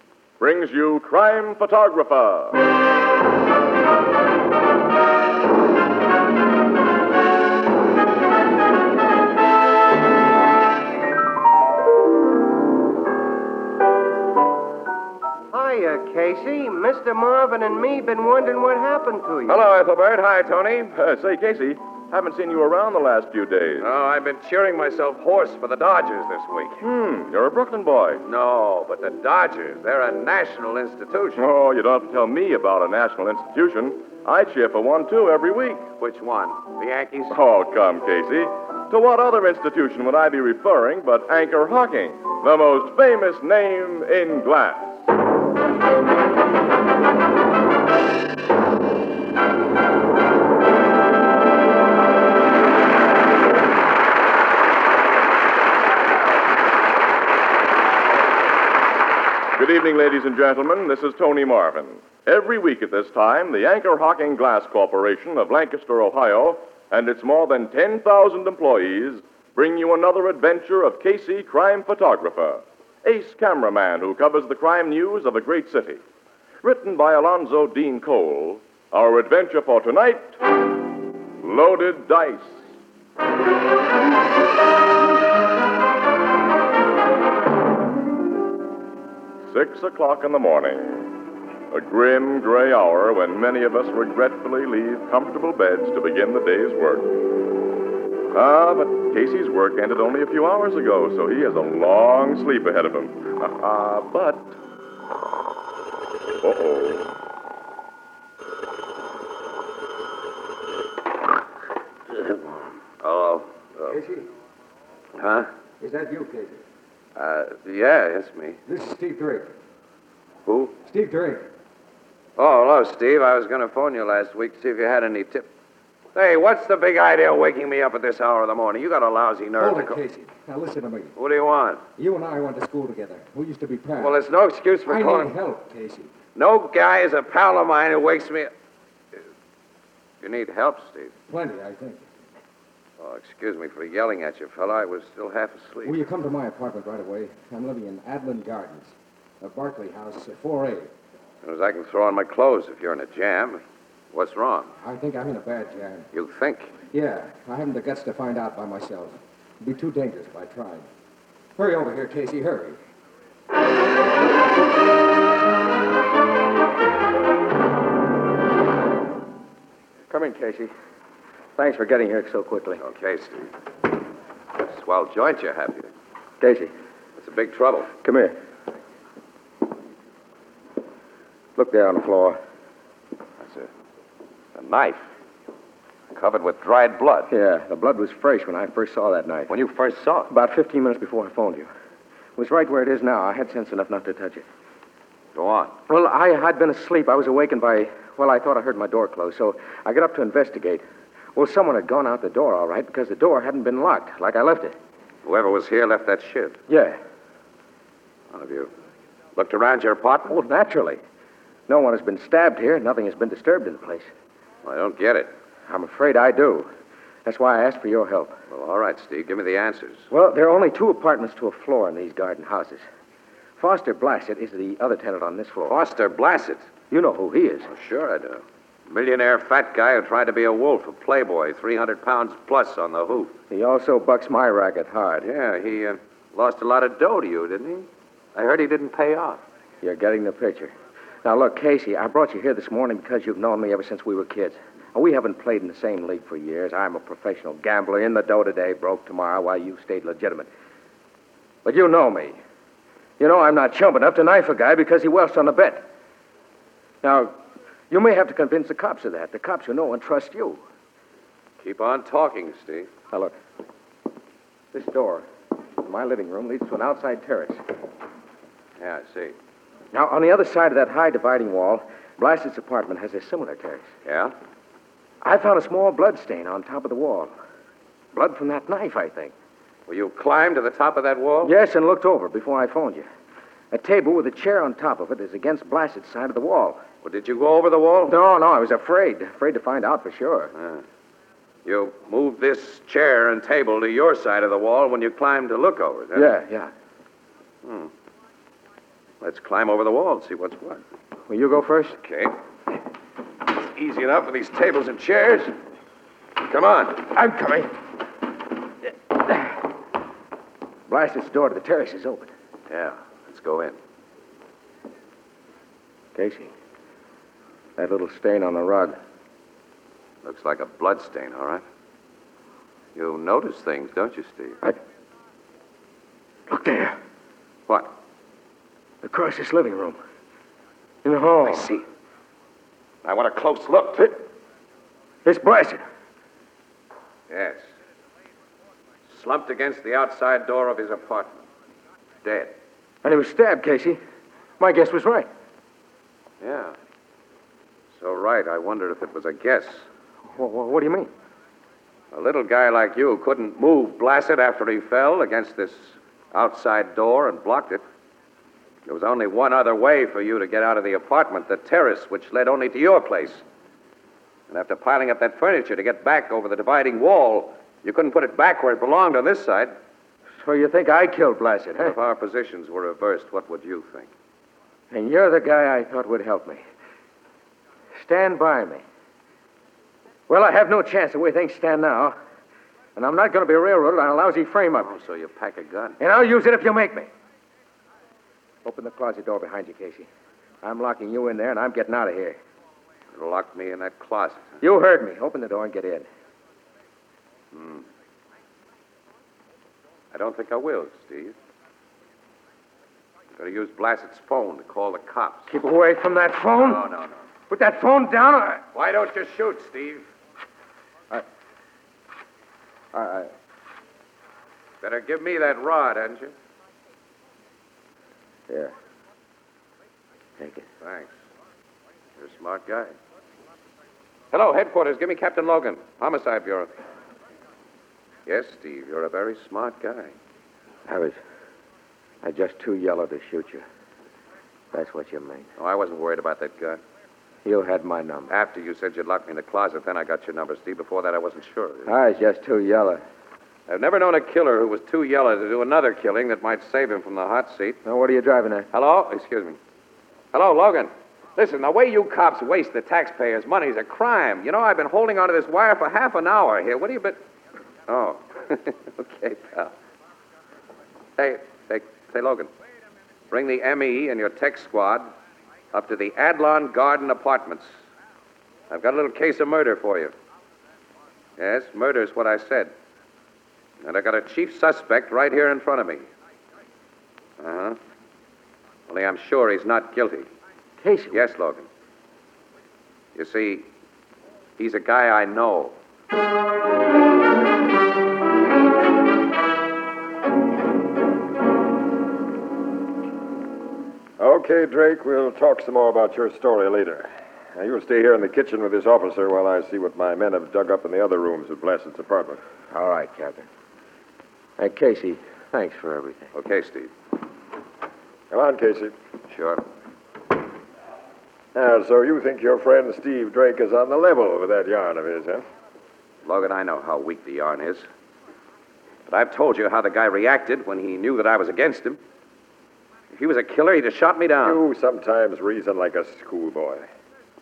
brings you Crime Photographer. Hiya, Casey. Mr. Marvin and me been wondering what happened to you. Hello, Ethelbert. Hi, Tony. Uh, say, Casey, haven't seen you around the last few days. Oh, I've been cheering myself hoarse for the Dodgers this week. Hmm, you're a Brooklyn boy. No, but the Dodgers, they're a national institution. Oh, you don't have to tell me about a national institution. I cheer for one, too, every week. Which one? The Yankees? Oh, come, Casey. To what other institution would I be referring but Anchor Hocking, the most famous name in glass? Good evening, ladies and gentlemen. This is Tony Marvin. Every week at this time, the Anchor Hocking Glass Corporation of Lancaster, Ohio, and its more than 10,000 employees bring you another adventure of Casey, crime photographer, ace cameraman who covers the crime news of a great city. Written by Alonzo Dean Cole, our adventure for tonight Loaded Dice. Six o'clock in the morning. A grim, gray hour when many of us regretfully leave comfortable beds to begin the day's work. Ah, but Casey's work ended only a few hours ago, so he has a long sleep ahead of him. Ah, but. Uh oh. Hello. Casey, Oh, uh, Huh? is that you, Casey? Uh, yeah, it's me. This is Steve Drake. Who? Steve Drake. Oh, hello, Steve. I was going to phone you last week to see if you had any tip. Hey, what's the big idea of waking me up at this hour of the morning? You got a lousy nerve Hold to it, go. Casey. Now listen to me. What do you want? You and I went to school together. We used to be pals. Well, it's no excuse for I calling. need help, Casey. No guy is a pal of mine who wakes me. You need help, Steve. Plenty, I think. Oh, excuse me for yelling at you, fella. I was still half asleep. Will you come to my apartment right away? I'm living in Adlin Gardens, a Barclay house, uh, 4A. soon as I can throw on my clothes if you're in a jam. What's wrong? I think I'm in a bad jam. You think. Yeah, I haven't the guts to find out by myself. It'd be too dangerous if I tried. Hurry over here, Casey. Hurry. Come in, Casey. Thanks for getting here so quickly. Okay, Steve. Swell joint you're happy. with. Casey, It's a big trouble. come here. Look there on the floor. That's a, a knife covered with dried blood. Yeah, the blood was fresh when I first saw that knife. When you first saw it, About 15 minutes before I phoned you. It was right where it is now. I had sense enough not to touch it. go on. Well, I had been asleep. I was awakened by, well, I thought I heard my door close, so I got up to investigate. Well, someone had gone out the door, all right, because the door hadn't been locked like I left it. Whoever was here left that shit. Yeah. None of you looked around your apartment. Well, naturally. No one has been stabbed here. Nothing has been disturbed in the place. I don't get it. I'm afraid I do. That's why I asked for your help. Well, all right, Steve. Give me the answers. Well, there are only two apartments to a floor in these garden houses. Foster Blassett is the other tenant on this floor. Foster Blassett. You know who he is. Oh, sure I do. Millionaire fat guy who tried to be a wolf, a playboy, 300 pounds plus on the hoop. He also bucks my racket hard. Yeah, he uh, lost a lot of dough to you, didn't he? I heard he didn't pay off. You're getting the picture. Now, look, Casey, I brought you here this morning because you've known me ever since we were kids. We haven't played in the same league for years. I'm a professional gambler in the dough today, broke tomorrow, while you stayed legitimate. But you know me. You know I'm not chump enough to knife a guy because he welched on a bet. Now, you may have to convince the cops of that, the cops who know and trust you. Keep on talking, Steve. Now, look. This door in my living room leads to an outside terrace. Yeah, I see. Now, on the other side of that high dividing wall, Blassett's apartment has a similar terrace. Yeah? I found a small blood stain on top of the wall. Blood from that knife, I think. Will you climb to the top of that wall? Yes, and looked over before I phoned you. A table with a chair on top of it is against Blassett's side of the wall. Well, did you go over the wall? Uh, No, no, I was afraid. Afraid to find out for sure. You moved this chair and table to your side of the wall when you climbed to look over. then? Yeah, yeah. Let's climb over the wall and see what's what. Will you go first? Okay. It's easy enough with these tables and chairs. Come on. I'm coming. Blast this door to the terrace is open. Yeah, let's go in. Casey, that little stain on the rug. Looks like a blood stain, all right. You notice things, don't you, Steve? I... Look there, What? across this living room, in the hall. I see. I want a close look. It's blasted. Yes. Slumped against the outside door of his apartment. Dead. And he was stabbed, Casey. My guess was right. Yeah. So right, I wondered if it was a guess. Wha- wha- what do you mean? A little guy like you couldn't move Blassett after he fell against this outside door and blocked it. There was only one other way for you to get out of the apartment, the terrace, which led only to your place. And after piling up that furniture to get back over the dividing wall, you couldn't put it back where it belonged on this side. So you think I killed Blasted, huh? If our positions were reversed, what would you think? And you're the guy I thought would help me. Stand by me. Well, I have no chance the way things stand now. And I'm not going to be railroaded on a lousy frame up. Oh, so you pack a gun. And I'll use it if you make me. Open the closet door behind you, Casey. I'm locking you in there, and I'm getting out of here. It'll lock me in that closet. You heard me. Open the door and get in. Hmm. I don't think I will, Steve. I'm going to use Blassett's phone to call the cops. Keep away from that phone. No, no, no. Put that phone down. Or... Why don't you shoot, Steve? All right. Better give me that rod, hadn't you? Here. Take it. Thanks. You're a smart guy. Hello, headquarters. Give me Captain Logan, Homicide Bureau. Yes, Steve, you're a very smart guy. I was. I just too yellow to shoot you. That's what you mean. No, Oh, I wasn't worried about that gun. You had my number. After you said you'd lock me in the closet, then I got your number, Steve. Before that, I wasn't sure. I was just too yellow. I've never known a killer who was too yellow to do another killing that might save him from the hot seat. Now, what are you driving at? Hello? Excuse me. Hello, Logan. Listen, the way you cops waste the taxpayers' money is a crime. You know, I've been holding onto this wire for half an hour here. What have you been. Oh. okay, pal. Hey, hey, say, Logan, bring the ME and your tech squad up to the Adlon Garden Apartments. I've got a little case of murder for you. Yes, murder is what I said. And I got a chief suspect right here in front of me. Uh huh. Only I'm sure he's not guilty. Casey. Yes, Logan. You see, he's a guy I know. Okay, Drake, we'll talk some more about your story later. Now, you'll stay here in the kitchen with this officer while I see what my men have dug up in the other rooms of Blassett's apartment. All right, Captain. Hey, Casey, thanks for everything. Okay, Steve. Come on, Casey. Sure. Now, so you think your friend Steve Drake is on the level with that yarn of his, huh? Logan, I know how weak the yarn is. But I've told you how the guy reacted when he knew that I was against him. If he was a killer, he'd have shot me down. You sometimes reason like a schoolboy.